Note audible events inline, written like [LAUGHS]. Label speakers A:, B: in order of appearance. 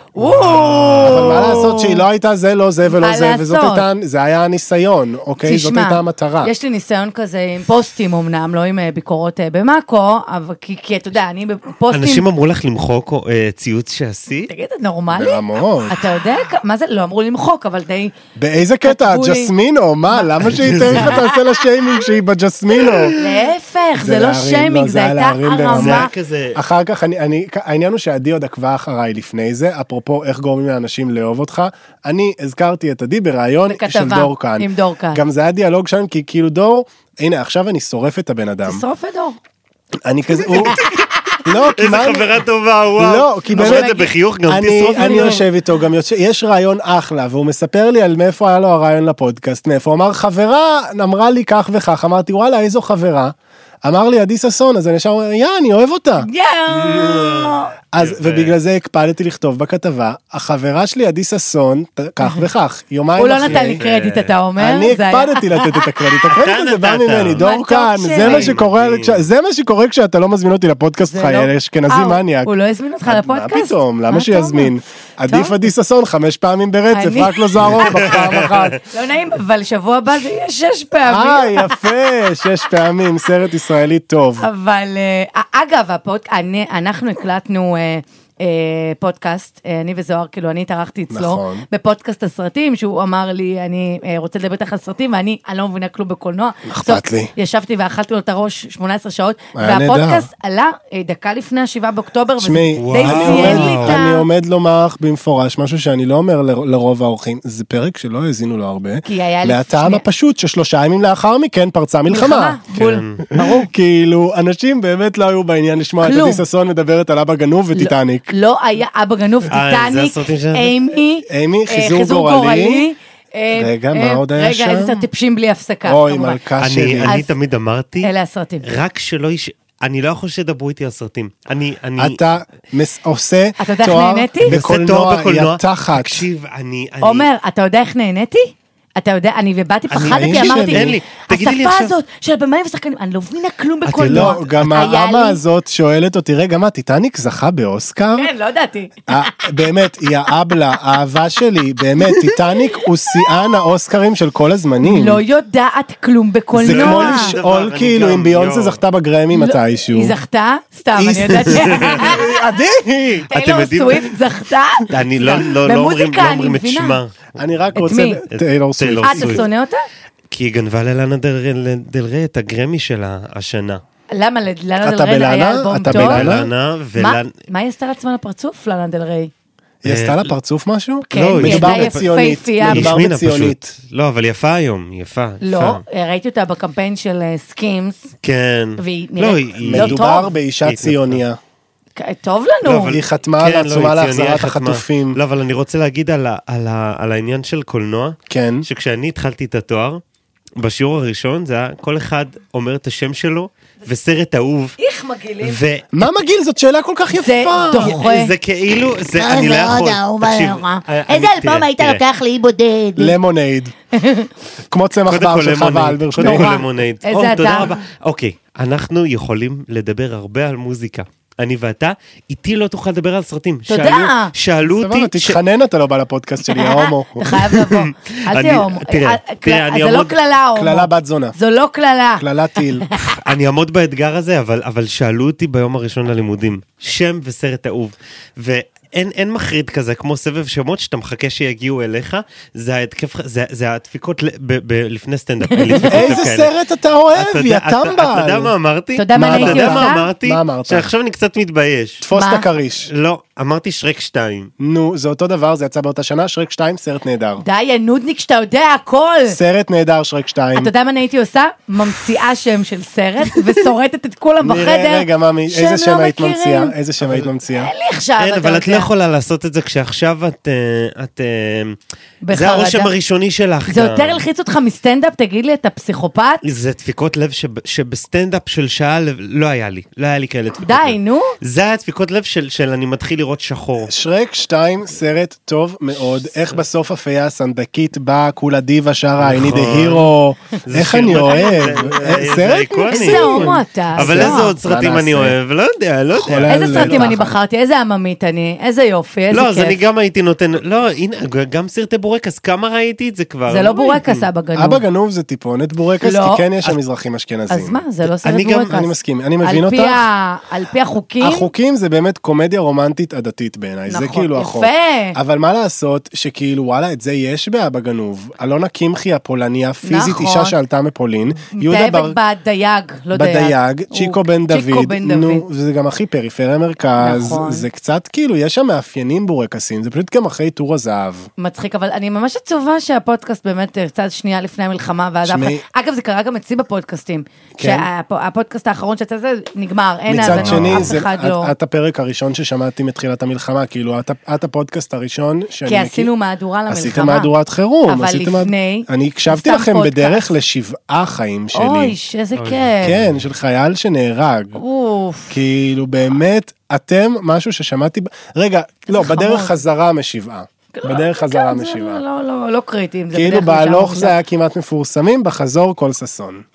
A: אבל
B: וואו.
A: מה לעשות שהיא לא הייתה זה, לא זה ולא
B: מה
A: זה, וזאת
B: לעשות?
A: הייתה, זה היה הניסיון, אוקיי? זאת
B: תשמע,
A: הייתה המטרה.
B: יש לי ניסיון כזה עם פוסטים אמנם, לא עם אה, ביקורות אה, במאקו, אבל כי, כי אתה יודע, אני בפוסטים...
C: אנשים אמרו לך למחוק אה, ציוץ שעשית?
B: תגיד, את נורמלי?
A: ברמות.
B: אתה יודע כ- מה זה? לא אמרו למחוק, אבל די...
A: באיזה קטע?
B: אה, כתבו לי-
A: ג'סמינו, מה? למה שהיא תכף
B: [LAUGHS]
A: תעשה לה שיימינג שהיא בג'סמינו?
B: להפך, זה לא
A: להרים,
B: שיימינג, זה
A: לא, זה היה
B: הייתה
A: להרים ברמה.
C: זה
B: הרמה.
C: היה כזה...
A: אחר כך, אני, אני, העניין הוא שעדי עוד עקבה אחריי לפני זה, אפרופו איך גורמים לאנשים לאהוב אותך, אני הזכרתי את עדי בריאיון
B: בכתבה
A: של דור כאן.
B: עם דור כאן.
A: גם זה היה דיאלוג שם, כי כאילו דור, הנה עכשיו אני שורף את הבן אדם.
B: תשרוף את דור. [LAUGHS]
A: אני כזה, הוא... לא, כי
C: איזה
A: מה... אני-
C: חברה טובה, וואו.
A: לא, כי
C: אמרת
A: באמת-
C: את זה בחיוך, גם
A: אני-
C: תשרוף
A: אני
C: לי.
A: יושב איתו, גם יוצא- יש רעיון אחלה, והוא מספר לי על מאיפה היה לו הרעיון לפודקאסט, מאיפה. הוא אמר, חברה אמרה לי כך וכך, אמרתי, וואלה, איזו חברה. אמר לי, עדי ששון, אז אני ישר אומר, יא, אני אוהב אותה.
B: יואו.
A: אז,
C: יפה.
A: ובגלל זה הקפדתי לכתוב בכתבה, החברה שלי, עדי ששון, ת- כך וכך, יומיים
B: הוא לא
A: אחרי.
B: נתן לי קרדיט, אתה אומר?
A: אני
B: זה היה-
A: הקפדתי לתת את
C: [LAUGHS]
A: הקרדיט, הקרדיט
C: אתה
A: הזה בא
C: נתת.
A: ממני, דור
B: מתוק
A: כאן,
B: שלי.
A: זה מה שקורה
C: [LAUGHS] מדהים.
A: כש- זה מה שקורה כשאתה לא מזמין אותי לפודקאסט
B: זה
A: שלך,
B: לא-
A: יא אשכנזי
B: אה,
A: מניאק.
B: הוא לא הזמין אותך לפודקאסט?
A: מה פתאום,
B: מה
A: למה
B: אתה [LAUGHS]
A: שיזמין?
B: אומר?
A: עדיף
B: טוב.
A: עדי ששון חמש פעמים ברצף,
B: אני-
A: רק לא
B: [LAUGHS]
A: זוהרון בפעם אחת.
B: לא נעים, אבל שבוע הבא זה יהיה שש
A: אה,
B: פעמים.
A: יפה, שש פעמים, סרט ישראלי טוב.
B: אבל אה, אגב, הפודק- אני- אנחנו הקלטנו... אה, אה, פודקאסט, אה, אני וזוהר, כאילו אני התארחתי אצלו,
A: נכון.
B: בפודקאסט הסרטים, שהוא אמר לי, אני אה, רוצה לדבר איתך על סרטים, ואני אני לא מבינה כלום בקולנוע.
A: אכפת
B: בסוף
A: לי.
B: ישבתי ואכלתי לו את הראש 18 שעות,
A: היה
B: והפודקאסט עלה אה, דקה לפני השבעה באוקטובר, וזה
A: תשמעי,
B: די
C: וואו.
A: אני
B: ציין לי
A: עומד-
B: את
A: אני
B: ה...
A: עומד לומר לך במפורש משהו שאני לא אומר ל- לרוב האורחים, זה פרק שלא האזינו לו הרבה,
B: כי היה לי
A: מהטעם
B: שני-
A: הפשוט ששלושה ימים לאחר מכן פרצה מלחמה.
B: בול.
C: כן.
A: ברור. כאילו, אנשים באמת לא היו בעניין לשמוע את
B: כלום.
A: עדי ששון מדברת על אבא גנוב וטיטניק.
B: לא היה אבא גנוב,
C: אה, זה
B: טיטניק,
C: הסרטים שלנו?
B: אימי,
A: אימי,
B: אה,
A: חיזור גורלי.
B: אה,
A: רגע, מה
B: אה,
A: עוד היה שם?
B: רגע, איזה סרט טיפשים בלי הפסקה,
A: אוי,
B: כמובן.
A: מלכה שלי.
C: אני אני
B: אז-
C: תמיד אמרתי,
B: אלה הסרטים.
C: רק שלא יש... אני לא יכול שתדברו איתי על סרטים. אני... אני...
A: אתה מס- עושה
B: אתה יודע איך
A: תואר
B: נהניתי?
C: אני עושה תואר
A: בקולנוע, יא תחת.
C: תקשיב, אני... אני-
B: עומר, אתה יודע איך נהניתי? אתה יודע, אני ובאתי,
C: אני-
B: פחדתי,
A: אין לי,
B: אמרתי,
A: אין
C: לי. תגידי לי
B: השפה
C: עכשיו-
B: הזאת של הבמאים ושחקנים, אני לא מבינה כלום
C: את
B: בקולנוע.
A: לא, גם
B: היה
A: האמה
B: לי-
A: הזאת שואלת אותי, רגע, מה, טיטניק זכה באוסקר?
B: כן, לא ידעתי.
A: אה, באמת, יא אבלה, האהבה שלי, באמת, טיטניק הוא שיאן האוסקרים של כל הזמנים.
B: לא יודעת כלום
A: זה
B: בקולנוע.
A: כמו
C: לא.
A: לשאול
C: דבר,
A: כאילו
C: אני
A: אם
C: גם,
A: ביונסה
C: יואו.
A: זכתה בגרמי
B: לא-
A: מתישהו.
B: היא זכתה? סתם,
A: היא-
B: אני יודעת.
A: [LAUGHS]
B: אה,
A: עדי!
B: טיילור
C: יודעים-
B: סוויפט
A: [LAUGHS]
B: זכתה?
C: אני לא-
B: סתם.
C: לא לא אומרים
B: במוזיקה
C: לא
B: אני
C: אומרים את
B: מבינה.
C: שמה.
A: אני רק
B: את
A: רוצה...
B: מי?
A: טיילור סוויפט.
C: טיילור
B: אה, אתה
C: סוויפט.
B: שונא אותה?
C: כי היא גנבה ללנה דל- דלרי את הגרמי שלה השנה.
B: למה ללנה
A: אתה
B: דל ריי היה
A: בלנה?
B: אלבום
A: אתה
B: טוב?
A: בלנה?
C: ללנה
B: מה-
C: ולנ...
B: מה היא עשתה לעצמה לפרצוף, לנה דל ריי?
A: היא
C: אה,
A: עשתה לה פרצוף משהו?
B: כן, היא
C: הייתה
A: מדובר
B: יפה-
A: בציונית.
B: יפהפייה.
C: היא
A: מדובר
C: השמינה פשוט.
A: בציונית.
C: לא, אבל יפה היום, היא יפה.
B: לא,
C: יפה.
B: אה, ראיתי אותה בקמפיין של אה, סקימס.
C: כן.
B: והיא
C: לא,
B: נראית-
C: היא-
B: לא
A: מדובר
B: טוב.
A: באישה
C: היא התנפלה.
A: ציוניה.
B: כ- טוב
C: לא,
B: לנו.
C: אבל-
A: היא חתמה על
C: כן, לא,
A: העצומה
C: היא
A: להחזרת
C: ציוניה, חתמה.
A: החטופים.
C: לא, אבל אני רוצה להגיד על ה- על ה- על העניין של קולנוע,
A: כן.
C: שכשאני התחלתי את התואר, בשיעור הראשון זה היה כל אחד אומר את השם שלו וסרט אהוב.
B: איך מגעילים.
C: ו-
A: מה מגעיל? זאת שאלה כל כך
B: זה
A: יפה.
B: דוחה.
C: זה כאילו, זה,
B: אה,
C: אני לא יכול. תקשיב, אה, אני-
D: איזה
C: אני-
D: אלבום
C: תראה,
D: היית
C: תראה.
D: לוקח לאי בודד?
B: [LAUGHS]
A: למונייד. כמו צמח
C: קודם
A: בר
C: כל
A: של חווה
C: למונייד,
A: אלברשטיין.
C: קודם כל
B: נורא.
C: למונייד.
B: איזה
C: אוי,
B: אתה.
C: תודה רבה. אוקיי, אנחנו יכולים לדבר הרבה על מוזיקה. אני ואתה, איתי לא תוכל לדבר על סרטים.
B: תודה.
C: שאלו- שאלו
A: סבבה,
C: אותי, ש-
A: תתחנן אתה לא בא לפודקאסט שלי,
B: [LAUGHS]
C: [LAUGHS]
A: ההומו.
B: אתה חייב לבוא. אל
C: אני-
B: תהיה הומו.
C: תראה,
B: אה,
C: תראה,
B: אה,
C: אני
B: זה לא
C: אעמוד-
B: קללה הומו.
A: קללה בת זונה.
B: זו לא קללה.
A: קללת
B: [LAUGHS]
A: טיל.
C: אני אעמוד באתגר הזה, אבל, אבל שאלו אותי ביום הראשון ללימודים, שם וסרט אהוב. ו... אין, אין מחריד כזה כמו סבב שמות שאתה מחכה שיגיעו אליך, זה ההתקף, זה, זה הדפיקות ל, ב, ב, לפני סטנדאפ. אין לי דפיקות
A: [LAUGHS] איזה
C: כאלה.
A: סרט אתה אוהב,
C: אתה יודע-
A: יא
C: אתה-
A: טמבל.
C: אתה יודע מה אמרתי?
B: אתה יודע מה
A: מה
B: אני
C: אתה
B: הייתי
C: יודע מה
B: עושה?
C: אמרתי?
A: מה אמרת?
C: שעכשיו אני קצת מתבייש.
A: תפוס
B: מה?
A: את הכריש.
C: לא, אמרתי שרק 2.
A: נו, זה אותו דבר, זה יצא באותה שנה, שרק 2, סרט נהדר.
B: די, יא נודניק, שאתה יודע הכל.
A: סרט נהדר, שרק 2.
B: אתה יודע מה אני הייתי עושה? ממציאה שם של
A: [LAUGHS]
B: סרט ושורטת את כולם בחדר.
A: נראה רגע, ממי,
B: שהם
A: איזה שם
B: לא
A: היית
B: מכירים.
A: ממציאה? איזה שם היית ממציאה?
B: אין לי עכשיו,
C: כן,
B: אה, אתה
C: אבל את לא
B: יודע.
C: יכולה לעשות את זה כשעכשיו את... אה, את אה,
B: בחרדה.
C: זה הרושם הראשוני שלך.
B: זה
C: גם.
B: יותר הלחיץ אותך מסטנדאפ? תגיד לי, אתה פסיכופת?
C: זה דפיקות לב שב, שבסטנדאפ של שעה לב, לא היה לי, לא היה לי כאלה דפיקות לב.
B: די, נו.
C: זה היה דפיקות לב של, של אני מתחיל לראות שחור.
A: שרק 2 סרט טוב מאוד, איך בסוף הפיה הסנדקית באה, כולה דיבה שרה, I need
C: נכון.
A: a hero,
C: זה
A: איך
C: שיר
A: אני
C: מדהים,
A: אוהב,
C: זה-
A: אה,
C: זה
A: סרט
C: איקוני.
B: איזה הומו אתה.
C: אבל
B: לא.
C: איזה עוד סרטים
A: מה
C: אני
A: נעשה?
C: אוהב? לא יודע, לא
A: חולה
C: יודע.
A: על
B: איזה
A: לא,
B: סרטים
A: לא,
B: אני
A: אחת.
B: בחרתי? איזה עממית אני? איזה יופי, איזה
C: לא, אז אני
B: כיף.
C: גם הייתי נותן, לא, הנה, גם סרטי בורקס, כמה ראיתי את זה כבר?
B: זה לא
C: ראיתי.
B: בורקס אבא גנוב.
A: אבא גנוב זה טיפונת בורקס,
B: לא.
A: כי כן יש שם מזרחים אשכנזים.
B: אז מה, זה לא סרט
C: אני גם-
B: בורקס.
A: אני מסכים, אני
B: על
A: מבין
B: פי
A: אותך.
B: ה- על פי החוקים,
A: החוקים זה באמת קומדיה רומנטית עדתית בעיניי, זה
B: נכון,
A: כאילו
B: יפה.
A: החוק. אבל מה לעשות שכאילו וואלה את זה יש באבא גנוב. אלונה קמחי הפולניה, פיזית
B: נכון.
A: אישה שעלתה מפולין, יהודה בר...
B: מתאהבת בדייג, לא דייג.
A: בדייג,
B: הוא-
A: צ'יקו בן
B: צ'יקו
A: דוד,
B: בן
A: נו,
B: דוד.
A: זה גם הכי פריפריה מרכז,
B: נכון.
A: זה קצת כאילו, יש שם מאפיינים בורקסים, זה פשוט גם אחרי טור הזהב.
B: מצחיק, אבל אני ממש עצובה שהפודקאסט באמת יצא שנייה לפני המלחמה, ואז אף אחד...
A: שמעי-
B: אגב, זה קרה גם אצלי בפודקאסטים.
A: כן.
B: שהפודקאסט האחרון שיצא זה נגמר, אין
A: מצד
B: האזנות,
A: שני,
B: אף
A: זה-
B: אחד
A: את-
B: לא.
A: את הפרק הראשון ששמעתי מתחילת המלחמה, כאילו, את- את הפודקאסט הראשון שאני
B: כי
A: מכיר.
B: עשינו מהדורה למלחמה.
A: עשיתם מהדורת חירום.
B: אבל
A: עשיתם מה-
B: לפני,
A: אני הקשבתי
B: סתם
A: לכם
B: פודקאסט.
A: בדרך לשבעה חיים שלי.
B: אוי, איזה
C: אוי.
B: כיף.
A: כן, של חייל שנהרג.
B: אוף.
A: כאילו, באמת, אתם משהו ששמעתי... ב- רגע, לא,
B: חמוד.
A: בדרך חזרה משבעה. בדרך חזרה
B: כן, זה
A: משבעה.
B: לא, לא, לא קריטי. אם זה
A: כאילו
B: בדרך משם
A: בהלוך
B: משם.
A: זה היה כמעט מפורסמים, בחזור כל ששון.